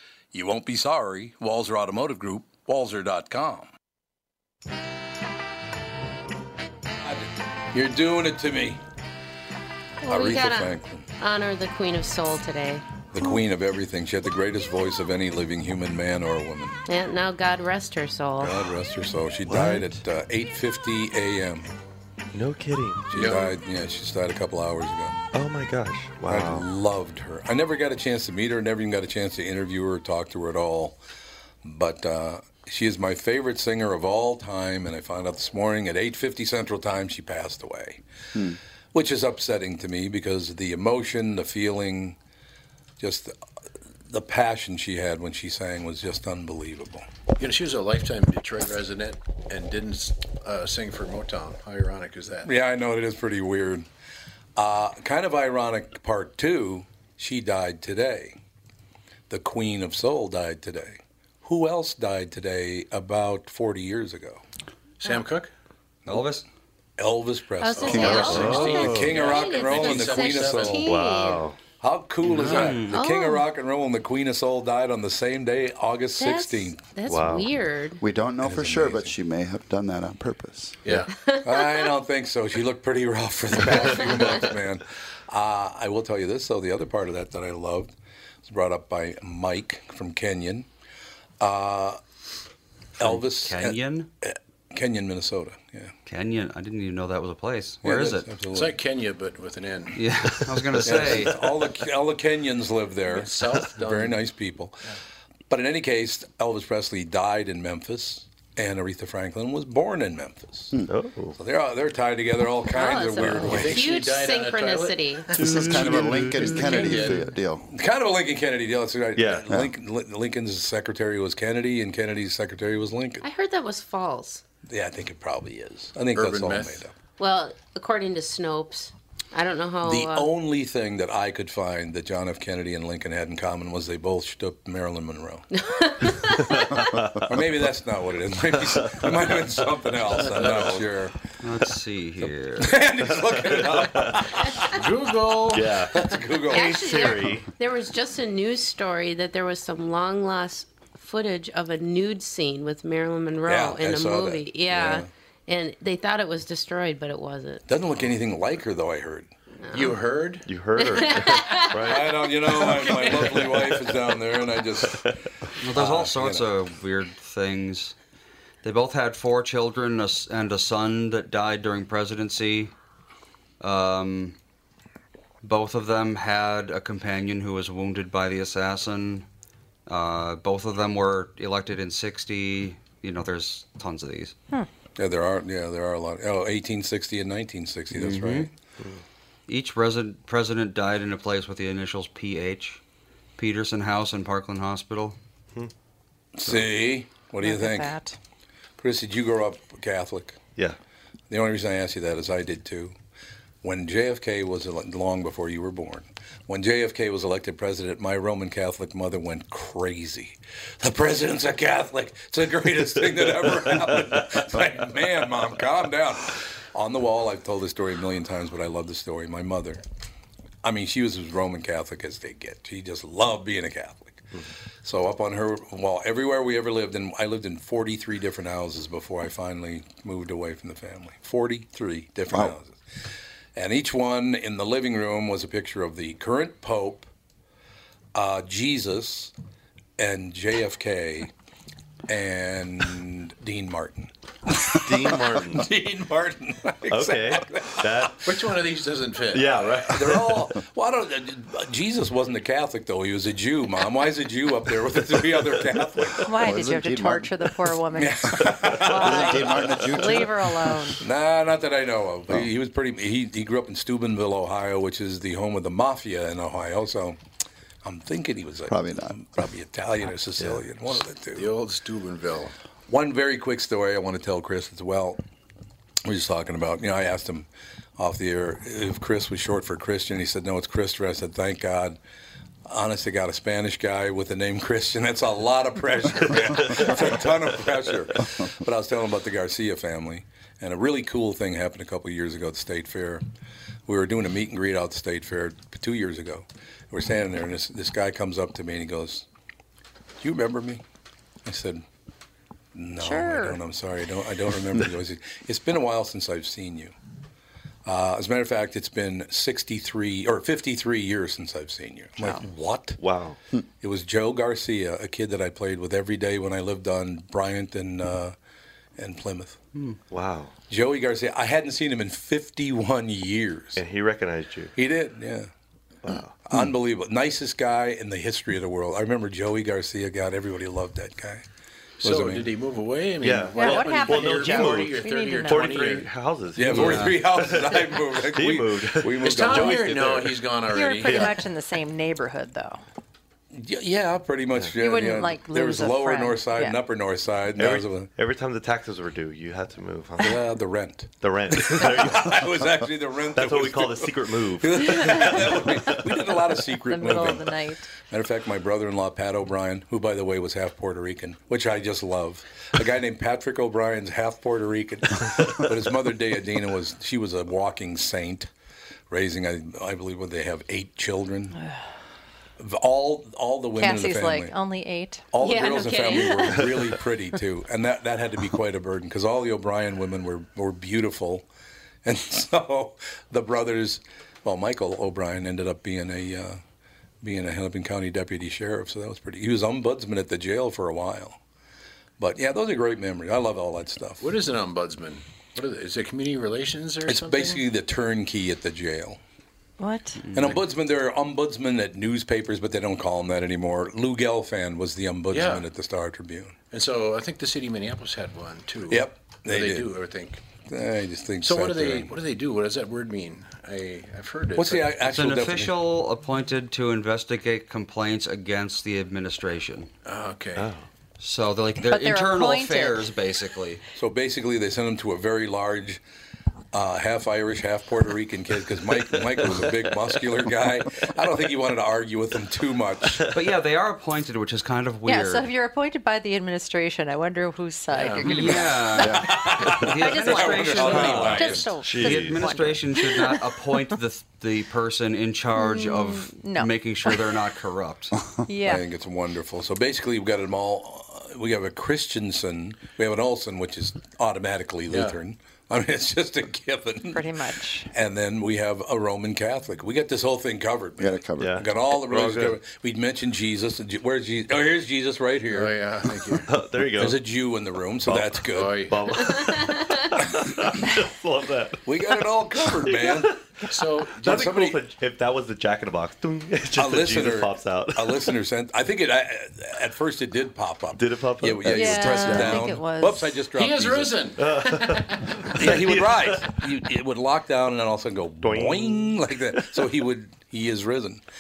You won't be sorry. Walzer Automotive Group, walzer.com. You're doing it to me. Well, we Aretha gotta Franklin. honor the Queen of Soul today. The queen of everything. She had the greatest voice of any living human man or woman. And now God rest her soul. God rest her soul. She died at uh, 8.50 a.m. No kidding. She died, yeah, she just died a couple hours ago. Oh my gosh. I Wow. loved her. I never got a chance to meet her, never even got a chance to interview her, talk to her at all. But uh, she is my favorite singer of all time, and I found out this morning at 8:50 Central Time she passed away, Hmm. which is upsetting to me because the emotion, the feeling, just the, the passion she had when she sang was just unbelievable. You know, she was a lifetime Detroit resident and didn't uh, sing for Motown. How ironic is that? Yeah, I know it is pretty weird. Uh, kind of ironic. Part two, she died today. The Queen of Soul died today. Who else died today about 40 years ago? Oh. Sam Cooke? Elvis. Elvis I was Presley. Oh, gonna of say, Elvis Rock and Roll. was The King of Rock and Roll and the Queen of Soul. 16. Wow. How cool is that? Mm. The king of Oh. rock and roll and the queen of soul died on the same day, August That's- 16th. that's Wow. weird. We don't know for sure, but she may have done that on purpose. Yeah. I don't think so. She looked pretty rough for the past few months, man. Uh, I will tell you this, though. The other part of that that I loved was brought up by Mike from Kenyon. Uh, Elvis. Kenyon? uh, Kenyon, Minnesota. Yeah. Kenyon. I didn't even know that was a place. Yeah, Where is it is, it? absolutely. It's like Kenya, but with an N. Yeah, I was gonna Yes, say. all the all the Kenyans live there. South very nice people. But in any case, Elvis Presley died in Memphis, and Aretha Franklin was born in Memphis. Hmm. Oh. So they're all- they're tied together all kinds Oh, of it's a weird ways. huge died on a toilet? synchronicity. This is kind of a Lincoln Kennedy Kenyon. fe- deal. Kind of a Lincoln Kennedy deal. That's right. Yeah. Lincoln, Lin- Lincoln's secretary was Kennedy, and Kennedy's secretary was Lincoln. I heard that was false. Yeah, I think it probably is. I think that's Urban all myth. made up. Well, according to Snopes, I don't know how. The uh, only thing that I could find that John F. Kennedy and Lincoln had in common was they both stooped Marilyn Monroe. or maybe that's not what it is. Maybe it might have been something else. I'm not sure. Let's see here. And he's looking it up. Google. Yeah. It's Google. actually, there, Siri. there was just a news story that there was some long lost footage of a nude scene with Marilyn Yeah, Monroe I in a saw that. movie. Yeah. Yeah. And they thought it was destroyed, but it wasn't. Doesn't look anything like her, though. I heard. You heard? You heard her. right? I don't. You know, my, my lovely wife is down there, and I just. uh, Well, there's all you sorts know. of weird things. They both had four children a s- and a son that died during presidency. Um, both of them had a companion who was wounded by the assassin. Uh, both of them were elected in 60. You know, there's tons of these. Yeah, there are. Yeah, there are a lot. Oh, 1860 and 1960. That's right. Mm-hmm. Each president president died in a place with the initials PH. Peterson House and Parkland Hospital. See, what do you Look at think, that. Chris? Did you grow up Catholic? Yeah. The only reason I asked you that is I did too. When JFK was ele- long before you were born, when JFK was elected president, my Roman Catholic mother went crazy. The president's a Catholic. It's the greatest thing that ever happened. It's like, man, mom, calm down. On the wall, I've told this story a million times, but I love the story. My mother, I mean, she was as Roman Catholic as they get. She just loved being a Catholic. Mm-hmm. So up on her wall, everywhere we ever lived, and I lived in 43 different houses before I finally moved away from the family. 43 different Wow. houses. And each one in the living room was a picture of the current Pope, uh, Jesus, and JFK, and Dean Martin. Dean Martin. Dean Martin. Okay. That. Which one of these doesn't fit? Yeah, right. They're all. Well, I don't. uh, Jesus wasn't a Catholic though. He was a Jew, Mom. Why is a Jew up there with the three other Catholics? Why Well, did you have to isn't Dean torture the poor woman? Dean Martin a Jew Why? too? Oh. Leave her alone. Nah, not that I know of. He, he was pretty. He, he grew up in Steubenville, Ohio, which is the home of the mafia in Ohio. So I'm thinking he was a, Probably not. Um, probably Italian or Sicilian, one of the two. The old Steubenville. One very quick story I want to tell Chris as well. We were just talking about, you know, I asked him off the air if Chris was short for Christian. He said, no, it's Christopher. I said, thank God. Honest to God, a Spanish guy with the name Christian, that's a lot of pressure, man. That's a ton of pressure. But I was telling him about the Garcia family, and a really cool thing happened a couple of years ago at the State Fair. We were doing a meet and greet out at the State Fair two years ago. We're standing there, and this, this guy comes up to me and he goes, Do you remember me? I said, no, Sure. I don't. I'm sorry. I don't. I don't remember. you. It's been a while since I've seen you. Uh, as a matter of fact, it's been 63 or 53 years since I've seen you. I'm like, what? Wow. It was Joe Garcia, a kid that I played with every day when I lived on Bryant and uh, and Plymouth. Hmm. Wow. Joey Garcia. I hadn't seen him in 51 years. And he recognized you. He did, yeah. Wow. Unbelievable. Nicest guy in the history of the world. I remember Joey Garcia. God, everybody loved that guy. Was So amazing. did he move away? I mean, Yeah. Yeah, what happened Well, to no, Joe? 40 or We 30 need to or know. 23. 43 houses. Yeah, 43 houses. I moved. Like, He we, moved. We moved Is Tom on. Joey's here? still No, there. he's gone You were already. pretty much in the same neighborhood, though. Y- Yeah, pretty much. You yeah, wouldn't, yeah. like, There was lose a lower friend. north side and Yeah. upper north side. and that was Every, every time the taxes were due, you had to move. the- Huh? uh, the rent. the rent. There you go. That was actually the rent. That's that what we was call the secret move. That would be- we did a lot of secret the middle moving. of the night. Matter of fact, my brother-in-law Pat O'Brien, who by the way was half Puerto Rican, which I just love. A guy named Patrick O'Brien's half Puerto Rican, but his mother Deadina was she was a walking saint. raising, I, I believe, what they have eight children. Of all all the women in Cassie's the family. like only eight. All the girls in the family were really pretty too, and that, that had to be quite a burden because all the O'Brien women were were beautiful, and so the brothers, well, Michael O'Brien ended up being a uh, being a Hennepin County deputy sheriff, so that was pretty. He was ombudsman at the jail for a while, but yeah, those are great memories. I love all that stuff. What is an ombudsman? What is it? Is it community relations or It's something? basically the turnkey at the jail. What? An Mm. ombudsman, there are ombudsmen at newspapers, but they don't call them that anymore. Lou Gelfand was the ombudsman Yeah. at the Star Tribune. And so I think the city of Minneapolis had one too. Yep, They, they they did. do, I think. I just think So what do sat they? there and- What do they do? What does that word mean? I I've heard it. but- it's an official appointed to investigate complaints against the administration. okay. So they're like they're But they're internal appointed. affairs, basically. So basically, they sent him to a very large, uh, half Irish, half Puerto Rican kid because Mike Mike was a big muscular guy. I don't think he wanted to argue with him too much. But yeah, they are appointed, which is kind of weird. Yeah, so if you're appointed by the administration, I wonder whose side you're going to be Yeah. The I just wonder. administration, Oh, Just don't- just the administration should not appoint the, the person in charge of Mm, no. making sure they're not corrupt. Yeah. I think it's wonderful. So basically, we've got them all. uh, We have a Christensen, we have an Olson, which is automatically Yeah. Lutheran. I mean, it's just a given. Pretty much. And then we have a Roman Catholic. We got this whole thing covered. We got it covered. Yeah. We got all the We're all religions good. covered. We'd mentioned Jesus. and Je- Where's Jesus? Oh, here's Jesus right here. Oh yeah, thank you. Oh, there you go. There's a Jew in the room, so that's good. Bubba. Just love that. We got it all covered, man. So That'd be cool if, if that was the Jack in the Box. Dun, It's just that Jesus pops out. a listener sent. I think it. I, at first, it did pop up. Did it pop up? Yeah, yeah, Yeah, you press it I down. think it was. Whoops! I just dropped. He has Jesus. risen. Yeah, he would rise. You, it would lock down, and then all of a sudden go boing. like that. So he would. He is risen.